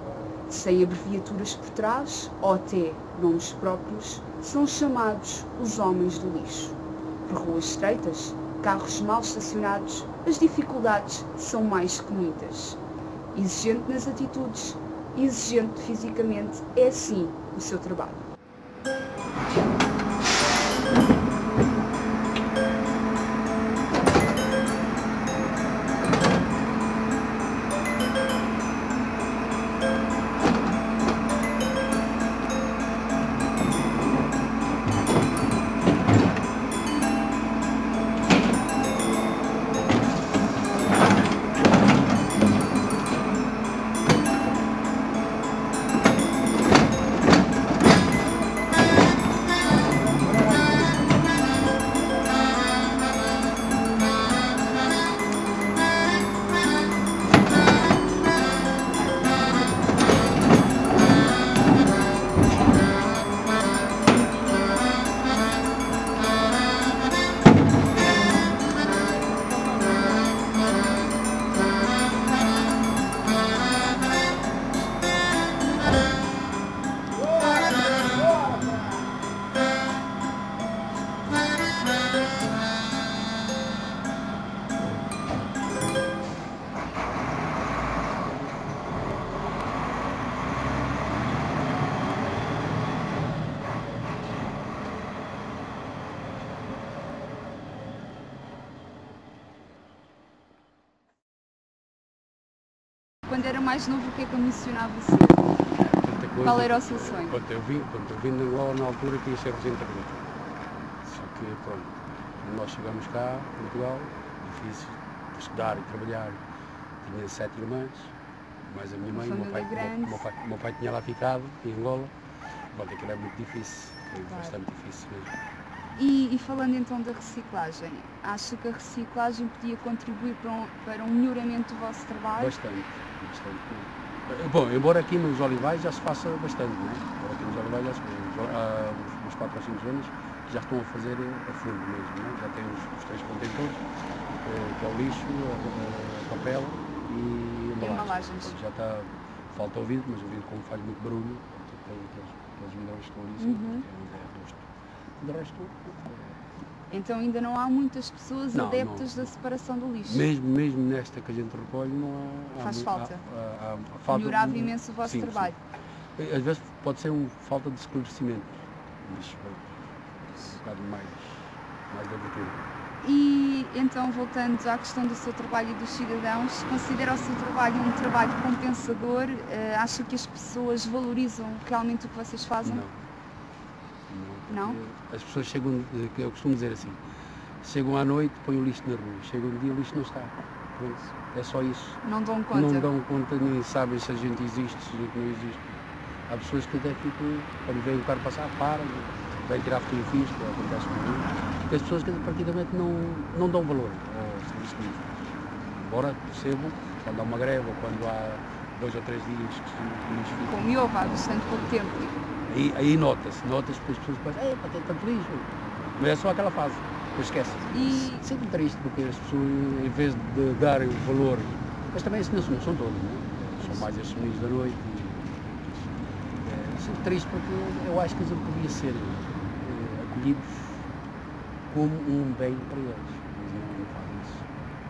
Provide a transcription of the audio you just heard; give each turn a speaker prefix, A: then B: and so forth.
A: Sem abreviaturas por trás, ou até nomes próprios, são chamados os homens do lixo. Por ruas estreitas, carros mal estacionados, as dificuldades são mais que muitas. Exigente nas atitudes, exigente fisicamente, é sim o seu trabalho. Quando era mais novo, o que é que ambicionava ser?
B: Tanta coisa.
A: Qual era o seu sonho?
B: Quando eu vim, quando eu vim de Angola, na altura, queria ser regente agrícola. Só que, pronto, quando nós chegamos cá, em Portugal, difícil, de estudar e trabalhar. Tinha sete irmãs, mais a minha mãe, o meu pai, meu- meu pai, meu pai tinha lá ficado, em Angola. Pronto, aquilo é muito difícil, foi
A: Claro.
B: bastante difícil mesmo.
A: E, e falando então da reciclagem, acha que a reciclagem podia contribuir para um, para um melhoramento do vosso trabalho?
B: Bastante, bastante. Eh, Bom, embora aqui nos Olivais já se faça bastante, né? Embora aqui nos Olivais já se há uns, uns 4 ou 5 anos que já estão a fazer a fundo mesmo, né? Já tem os, os três contentores, eh, que é o lixo, a, a papel e
A: embalagens.
B: Portanto, Já está, falta o vidro, mas o vidro como faz muito barulho, tem aqueles, aqueles milhões que estão ali,
A: Uhum.
B: é, é rosto. De resto,
A: Então ainda não há muitas pessoas
B: Não,
A: adeptas
B: não.
A: da separação do lixo.
B: mesmo, mesmo nesta que a gente recolhe, não há... há
A: Faz
B: mu-
A: falta.
B: há- há- há- há falta
A: Melhorava imenso o vosso
B: sim, sim.
A: trabalho.
B: Às vezes pode ser um falta de esclarecimento, mas um bocado mais, mais abertura.
A: E então, voltando à questão do seu trabalho e dos cidadãos, considera o seu trabalho um trabalho compensador? Eh, acha que as pessoas valorizam realmente o que vocês fazem?
B: Não. Não? As pessoas chegam, eh, que eu costumo dizer assim, chegam à noite, põem o lixo na rua, chegam de dia o lixo não está. Pronto, é só isso.
A: Não dão conta?
B: Não dão conta nem sabem se a gente existe, se a gente não existe. Há pessoas que até ficam, quando veem o carro passar, param, vêm tirar fotografias, que acontece comigo. Porque as pessoas que praticamente não, não dão valor ao serviço lixo. Embora percebam, quando há uma greve ou quando há dois ou três dias que o lixo fica.
A: Como houve há bastante pouco tempo.
B: Aí, aí nota-se, nota-se porque as pessoas pensam, é, tem tanto lixo. Mas é só aquela fase, depois esquece.
A: E
B: Sempre triste porque as pessoas, em vez de darem o valor, mas também assim não são, são todos, não é? São mais esses meninos da noite. E, é sempre triste porque eu acho que eles podiam ser eh, acolhidos como um bem para eles. Mas não fazem isso.